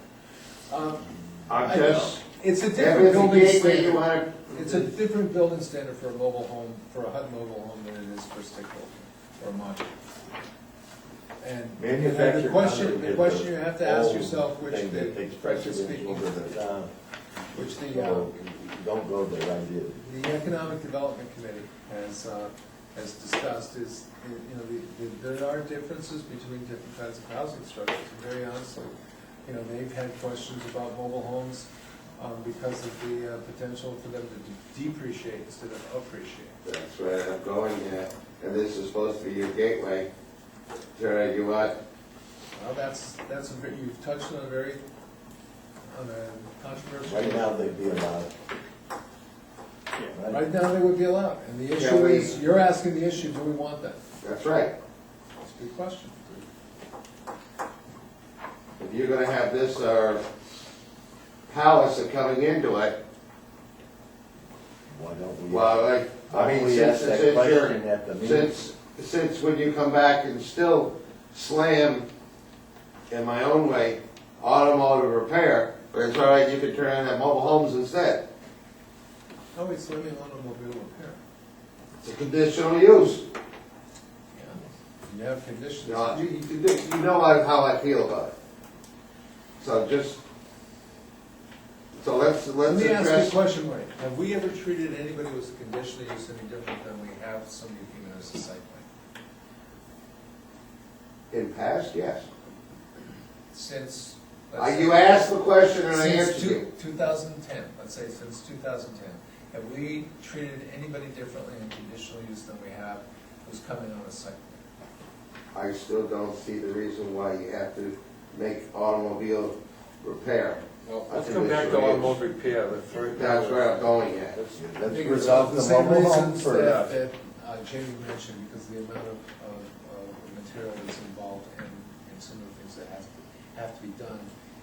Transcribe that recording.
Um, I'm I don't just, know. It's a if it's different a building gateway, you standard. wanna, It's a different building standard for a mobile home, for a HUD mobile home than it is for a stick building or a modular. And and the Manufactured question, housing the is question the you have to ask old yourself, which thing that the, takes frankly precedence speaking, over the town. which the, uh, So, Don't go there, I did. the Economic Development Committee has, uh, has discussed is, you know, the- the- there are differences between different kinds of housing structures, and very honestly. You know, they've had questions about mobile homes um, because of the uh, potential for them to de- depreciate instead of appreciate. that's where I'm going at. And this is supposed to be your gateway. Tara, you want Well, that's, that's, a ve- you've touched on a very, on a controversial. Right now, they'd be allowed. Right? Right now, they would be allowed, and the Can issue we- is, you're asking the issue, do we want that? that's right. That's a good question. if you're gonna have this, uh, palace coming into it, Why don't we? well, like, Why I don't mean, we since, ask since that you're, question at the meeting? since, since when you come back and still slam, in my own way, automotive repair, but it's all right, you can turn on that mobile homes instead. Oh, wait, so let me on a mobile repair. It's a conditional use. You have conditions. You know, you, you do- you know how how I feel about it. So just, so let's, Let let's me ask you a address, question, Mike. Have we ever treated anybody with a conditional use any different than we have somebody who came in as a site plan? in past, yes. Since. let's Uh, say- You asked the question and I Since answered you. two, two thousand and ten, let's say since two thousand and ten, have we treated anybody differently in conditional use than we have who's coming on a site plan? I still don't see the reason why you have to make automobile repair. Well, I let's think come they back to should automotive repair, the first. That's where I'm going at. That's- Yeah, I Let's think it's resolve the same mobile home reasons first. That that, uh, Jamie mentioned, because the amount of, of, of material that's involved and, and some of the things that have to, have to be done.